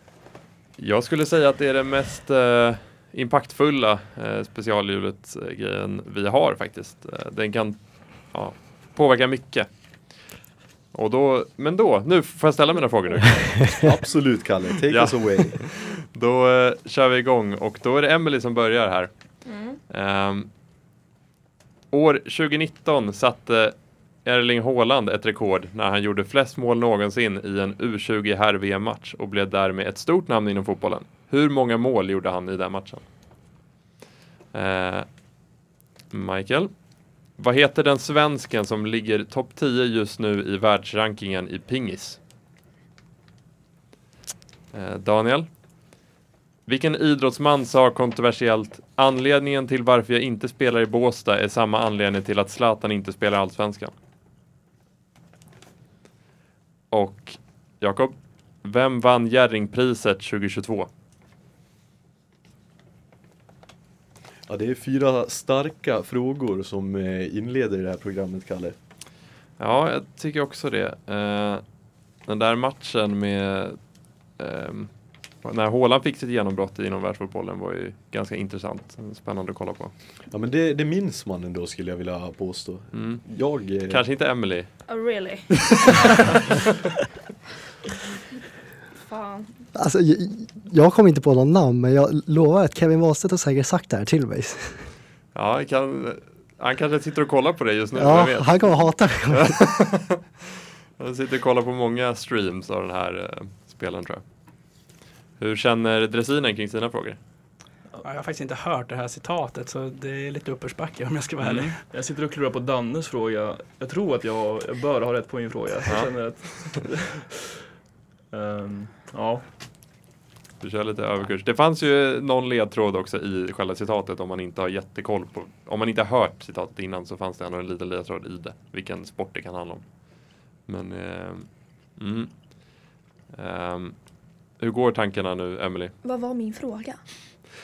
Jag skulle säga att det är den mest eh, impactfulla eh, specialhjulet-grejen vi har faktiskt. Eh, den kan ja, påverka mycket. Och då, men då, nu får jag ställa mina frågor nu. Absolut Kalle, take Ja. us away. Då eh, kör vi igång och då är det Emily som börjar här. Ehm, år 2019 satte Erling Haaland ett rekord när han gjorde flest mål någonsin i en U20 herr-VM-match och blev därmed ett stort namn inom fotbollen. Hur många mål gjorde han i den matchen? Eh, Michael? Vad heter den svensken som ligger topp 10 just nu i världsrankingen i pingis? Eh, Daniel? Vilken idrottsman sa kontroversiellt Anledningen till varför jag inte spelar i Båstad är samma anledning till att Zlatan inte spelar Allsvenskan. Och Jakob, vem vann Jerringpriset 2022? Ja, det är fyra starka frågor som eh, inleder det här programmet Kalle. Ja, jag tycker också det. Eh, den där matchen med ehm, när Haaland fick sitt genombrott inom världsfotbollen var ju ganska intressant. Spännande att kolla på. Ja men det, det minns man ändå skulle jag vilja påstå. Mm. Jag... Eh, Kanske inte Emily. Oh, really? Fan. Alltså, jag, jag kom inte på någon namn men jag lovar att Kevin Wahlstedt har säkert sagt det här till mig. Ja, kan, han kanske sitter och kollar på det just nu. Ja, han kommer hata mig. Jag sitter och kollar på många streams av den här uh, spelen tror jag. Hur känner dressinen kring sina frågor? Ja, Jag har faktiskt inte hört det här citatet så det är lite uppförsbacke om jag ska vara ärlig. Mm. Jag sitter och klurar på Dannes fråga. Jag tror att jag, jag bör ha rätt på min fråga. Jag Ja. känner att... Ehm, ja, Du kör lite överkurs. Det fanns ju någon ledtråd också i själva citatet om man inte har jättekoll på. Om man inte har hört citatet innan så fanns det ändå en liten ledtråd i det. Vilken sport det kan handla om. Men mm. Ehm, hur går tankarna nu, Emily? Vad var min fråga?